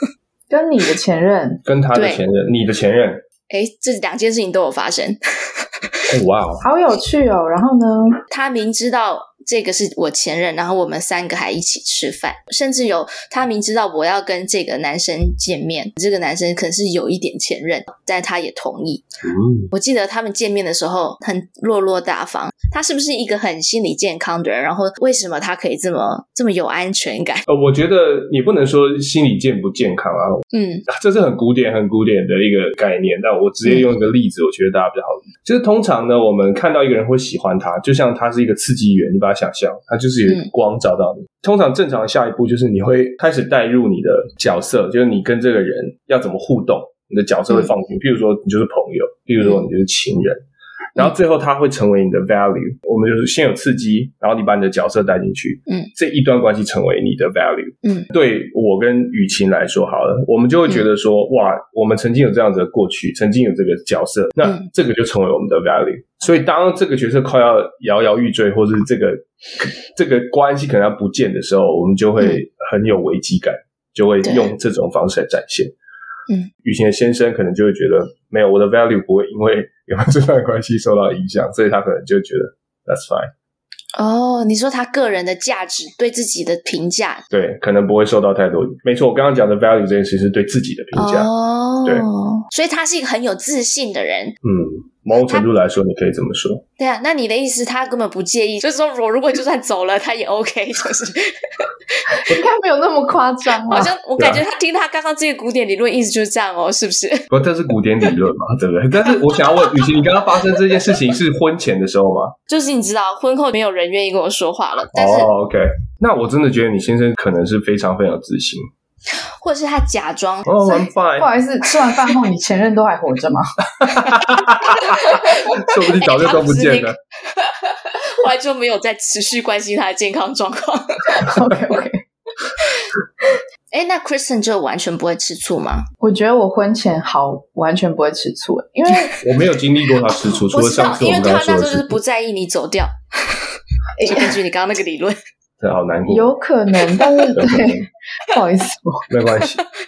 跟你的前任跟他的对前任，你的前任，诶，这两件事情都有发生。 哦哇哦，好有趣哦。然后呢，他明知道这个是我前任，然后我们三个还一起吃饭，甚至有他明知道我要跟这个男生见面，这个男生可能是有一点前任，但他也同意。嗯我记得他们见面的时候很落落大方，他是不是一个很心理健康的人？然后为什么他可以这么这么有安全感？呃，我觉得你不能说心理健不健康啊，嗯， 这是很古典、很古典的一个概念，但我直接用一个例子，我觉得大家比较好理解。就是通常呢，我们看到一个人会喜欢他，就像他是一个刺激源，你把它想象，他就是有一个光照到你。通常正常的下一步就是你会开始带入你的角色，就是你跟这个人要怎么互动，你的角色会放进。譬如说，你就是朋友，譬如说你就是情人。然后最后他会成为你的 value，我们就是先有刺激，然后你把你的角色带进去，嗯，这一段关系成为你的 value，嗯，对我跟雨晴来说好了，我们就会觉得说，嗯哇，我们曾经有这样子的过去，曾经有这个角色，那嗯这个就成为我们的 value。所以当这个角色快要摇摇欲坠，或是这个这个关系可能要不见的时候，我们就会嗯很有危机感，就会对用这种方式来展现。嗯，雨晴的先生可能就会觉得，没有我的 value 不会因为有没有这段关系受到影响，所以他可能就觉得 that's fine，哦，你说他个人的价值对自己的评价对，可能不会受到太多。没错，我刚刚讲的 value 这件事是对自己的评价，哦，对，所以他是一个很有自信的人，嗯，某种程度来说，你可以这么说。对啊，那你的意思他根本不介意，就是说我如果就算走了，他也 OK，就是应该没有那么夸张吧好？像我感觉他听他刚刚这个古典理论意思就是这样哦，是不是？ 不，这是古典理论嘛，对不对？但是我想要问，雨晴，你刚刚发生这件事情是婚前的时候吗？就是你知道婚后没有人愿意跟我说话了，但是、哦，OK，那我真的觉得你先生可能是非常非常有自信。或者是他假装哦、i m 不 fine，好意思，吃完饭后你前任都还 活着吗？ 哎 说不定早就都不见了。后来就没有再持续关心他的健康状况。 OK OK， 哎，那 Kristen 就完全不会吃醋吗？我觉得我婚前好完全不会吃醋，因为我没有经历过他吃醋，除我了知上道，次因我为们他刚才那时候说就的是是，不在意你走 掉，就根据你刚刚那个理论，真的好难过，有可能，但是有可能对，不好意思，我没关系，